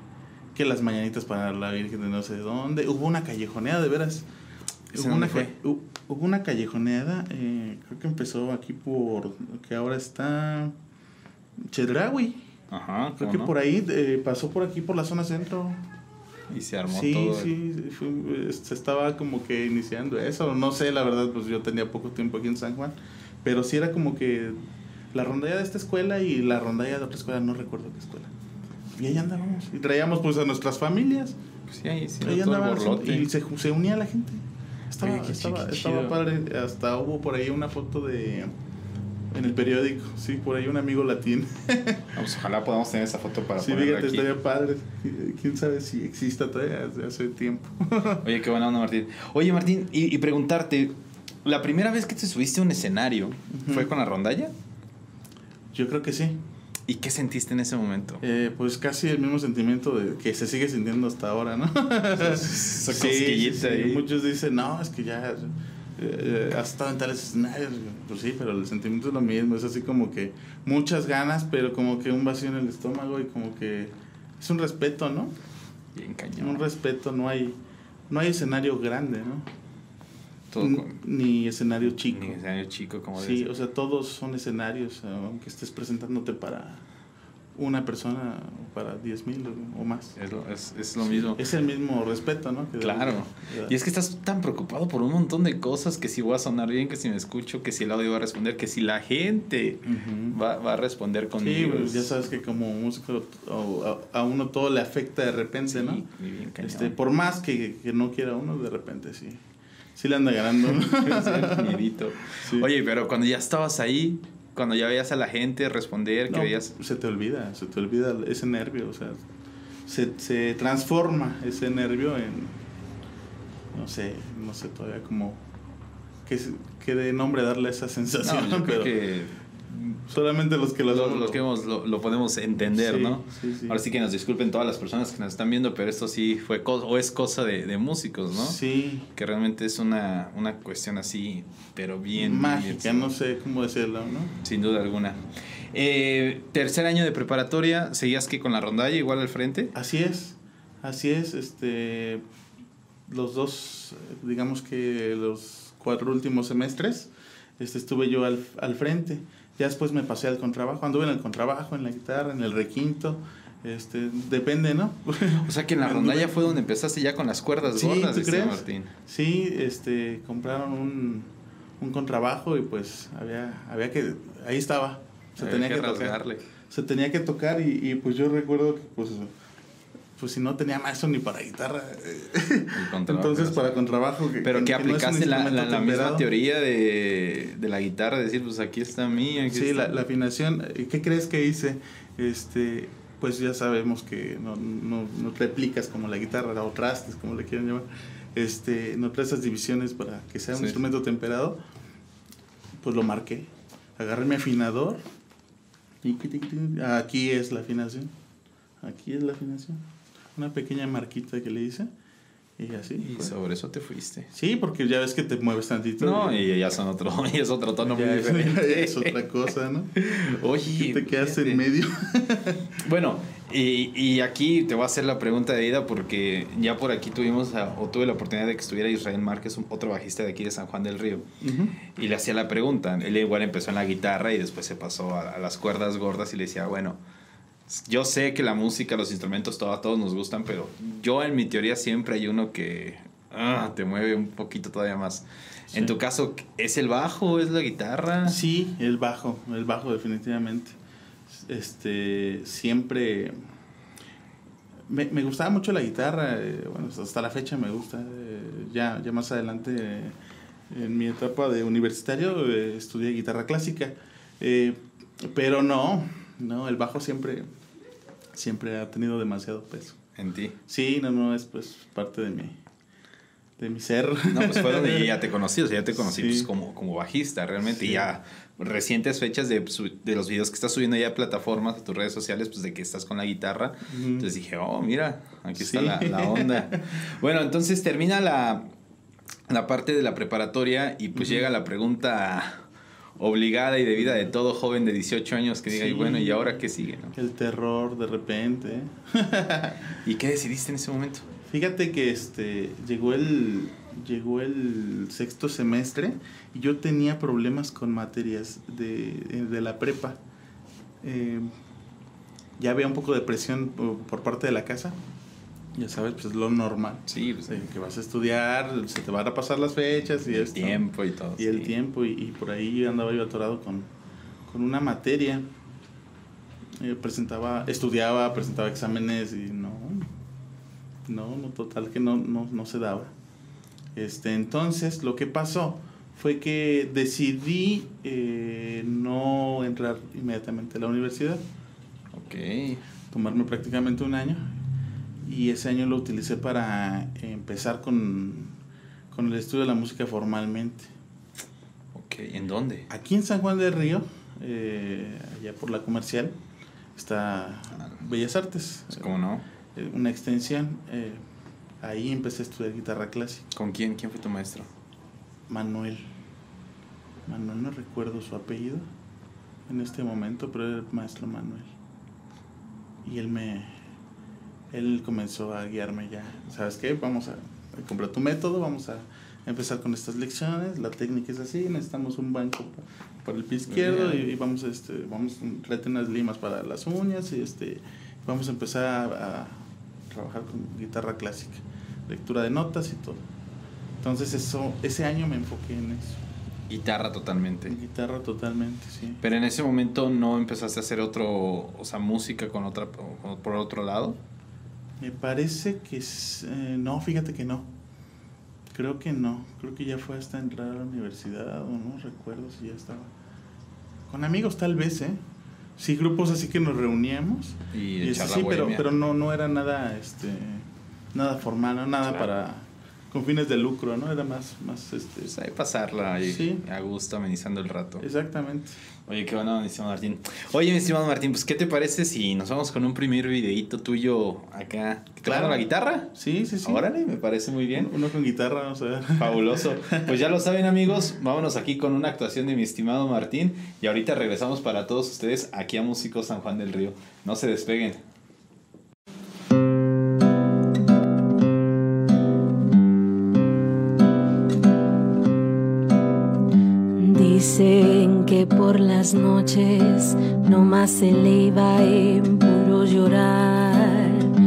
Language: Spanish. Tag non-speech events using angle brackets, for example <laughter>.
que las mañanitas para la Virgen de no sé dónde. Hubo una callejoneada, de veras. Hubo una, fue? hubo una callejoneada, eh, creo que empezó aquí por, que ahora está Chedraui. Ajá, Creo que por ahí, eh, pasó por aquí, por la zona centro. Y se armó sí, todo. Sí, fue, se estaba como que iniciando eso. No sé, la verdad, pues yo tenía poco tiempo aquí en San Juan. Pero sí era como que la rondalla de esta escuela y la rondalla de otra escuela, no recuerdo qué escuela. Y ahí andábamos. Y traíamos pues a nuestras familias. Pues sí, ahí sí, ahí borlote. Y se, se unía la gente. Estaba, Oye, estaba, estaba padre. Hasta hubo por ahí una foto de. En el periódico, sí, por ahí un amigo latín. Vamos, <laughs> ojalá podamos tener esa foto para sí, ponerla fíjate, aquí. estaría padre. Quién sabe si exista todavía hace tiempo. <laughs> Oye, qué buena onda, Martín. Oye, Martín, y, y preguntarte, ¿la primera vez que te subiste a un escenario fue con la rondalla? Yo creo que sí. ¿Y qué sentiste en ese momento? Eh, pues casi el mismo sentimiento de que se sigue sintiendo hasta ahora, ¿no? <laughs> Esa cosquillita ahí. Muchos dicen, no, es que ya eh, has estado en tales escenarios. Pues sí, pero el sentimiento es lo mismo. Es así como que muchas ganas, pero como que un vacío en el estómago y como que es un respeto, ¿no? Bien cañón. Un respeto, no hay, no hay escenario grande, ¿no? Todo N- con- Ni escenario chico. Ni escenario chico, como Sí, o sea, todos son escenarios, aunque estés presentándote para una persona para 10 mil o más. es, lo, es, es lo mismo. Es el mismo respeto, ¿no? Que Claro. debes de- de- Y es que estás tan preocupado por un montón de cosas, que si voy a sonar bien, que si me escucho, que si el audio va a responder, que si la gente Ujú. va, va a responder Sí, conmigo. pues ya sabes que como músico o- a, a uno todo le afecta de repente, Sí, ¿no? bien. Este, por más que, que no quiera uno, de repente sí. Sí le anda ganando. <laughs> Sí. Sí. Oye, pero cuando ya estabas ahí, cuando ya veías a la gente responder, que veías... se te olvida, se te olvida ese nervio, o sea, se, se transforma ese nervio en, no sé, no sé todavía cómo, qué, qué de nombre darle a esa sensación, No, yo pero creo que solamente los que lo los, que hemos, lo, lo podemos entender, Sí, ¿no? sí, sí. Ahora sí que nos disculpen todas las personas que nos están viendo, pero esto sí fue co- o es cosa de, de músicos, ¿no? Sí, Que realmente es una, una cuestión así, pero bien... mágica, bien- no sé cómo decirlo, ¿no? Sin duda alguna. Eh, tercer año de preparatoria, ¿seguías que con la rondalla igual al frente? Así es, así es, este, los dos, digamos que los cuatro últimos semestres, este, estuve yo al, al frente, ya después me pasé al contrabajo, anduve en el contrabajo, en la guitarra, en el requinto, este, depende, ¿no? O sea que en la <laughs> rondalla fue donde empezaste ya con las cuerdas Sí, gordas, ¿tú crees? Martín. Sí, este, compraron un, un contrabajo y pues había, había que, ahí estaba, se Había tenía que que, tocar. Se tenía que tocar y, y pues yo recuerdo que pues, pues si no tenía maestro ni para guitarra, eh, entonces para contrabajo. Que, Pero que, que no aplicaste la, la, instrumento la misma teoría de, de la guitarra, decir, pues aquí está mía. Aquí Sí, está. la, la afinación. eh, ¿Qué crees que hice? Este, pues ya sabemos que no, no, no replicas como la guitarra o trastes, como le quieran llamar. Este, no esas divisiones para que sea un Sí. instrumento temperado. Pues lo marqué. Agarré mi afinador. Aquí es la afinación. Aquí es la afinación. Una pequeña marquita que le hice. Y así. Y fue. sobre eso te fuiste. Sí, porque ya ves que te mueves tantito. No, y- y ya son otro, <laughs> y es otro tono ya muy <laughs> diferente. es otra cosa, ¿no? Oye, te quedas en medio. <laughs> Bueno, y, y aquí te voy a hacer la pregunta de ida porque ya por aquí tuvimos, a- o tuve la oportunidad de que estuviera Israel Márquez, un- otro bajista de aquí de San Juan del Río, y le hacía la pregunta. Él igual empezó en la guitarra y después se pasó a, a las cuerdas gordas y le decía, bueno, yo sé que la música, los instrumentos, todo, a todos nos gustan, pero yo en mi teoría siempre hay uno que ah, te mueve un poquito todavía más. En tu caso, ¿es el bajo? ¿Es la guitarra? Sí, el bajo, el bajo definitivamente. Este, siempre me, me gustaba mucho la guitarra, eh, bueno, hasta la fecha me gusta. eh, ya, ya más adelante, eh, en mi etapa de universitario, estudié guitarra clásica. pero no, no, el bajo siempre, siempre ha tenido demasiado peso. En ti. Sí, no, no, es pues parte de mi, de mi ser. No, pues fue donde ya te conocí, o sea, ya te conocí pues, como, como bajista realmente. Y ya recientes fechas de, de, los videos que estás subiendo ya a plataformas, a tus redes sociales, pues de que estás con la guitarra. Entonces dije, oh, mira, aquí está la, la, onda. <laughs> bueno, entonces termina la, la parte de la preparatoria y pues llega la pregunta obligada y debida de todo joven de 18 años que diga, y bueno, ¿y ahora qué sigue? El terror de repente. <laughs> ¿Y qué decidiste en ese momento? Fíjate que este llegó el llegó el sexto semestre y yo tenía problemas con materias de, la prepa. Eh, ya había un poco de presión por parte de la casa ya sabes, pues es lo normal. Sí, pues, que vas a estudiar, se te van a pasar las fechas y, el tiempo y todo. Y el tiempo, y, por ahí andaba yo atorado con, con una materia. Eh, presentaba, estudiaba, presentaba exámenes y no, no, no, total que no, no, no se daba. Este, entonces, lo que pasó fue que decidí eh, no entrar inmediatamente a la universidad. Ok. Tomarme prácticamente un año y ese año lo utilicé para empezar con, el estudio de la música formalmente. Ok, ¿en dónde? Aquí en San Juan del Río, eh, allá por la comercial, está Bellas Artes. ¿Cómo no? Eh, una extensión. Eh, ahí empecé a estudiar guitarra clásica. ¿Con quién? ¿Quién fue tu maestro? Manuel. Manuel no recuerdo su apellido en este momento, pero era el maestro Manuel. Y él me, él comenzó a guiarme ya. ¿Sabes qué? Vamos a, comprar tu método, vamos a empezar con estas lecciones, la técnica es así, necesitamos un banco para el pie izquierdo y, vamos a este, vamos a unas limas para las uñas y este vamos a empezar a, trabajar con guitarra clásica, lectura de notas y todo. Entonces eso, ese año me enfoqué en eso. Guitarra totalmente. Guitarra totalmente, sí. Pero en ese momento no empezaste a hacer otro, o sea, música con otra, por otro lado. Me parece que eh, no, fíjate que no. Creo que no. Creo que ya fue hasta entrar a la universidad o no recuerdo si ya estaba. Con amigos tal vez, ¿eh? Sí, grupos así que nos reuníamos. Y, sí, pero, pero no, no era nada, este, nada formal, nada para con fines de lucro, ¿no? Era más, más este. Pues ahí pasarla ahí a gusto, amenizando el rato. Exactamente. Oye, qué bueno, mi estimado Martín. Oye, mi estimado Martín, pues, ¿qué te parece si nos vamos con un primer videito tuyo acá? Claro. la guitarra? Sí, sí, sí. Órale, me parece muy bien. Uno con guitarra, vamos a ver. Fabuloso. <laughs> Pues ya lo saben, amigos, vámonos aquí con una actuación de mi estimado Martín y ahorita regresamos para todos ustedes aquí a Músicos San Juan del Río. No se despeguen. Dicen que por las noches no más se le iba en puro llorar.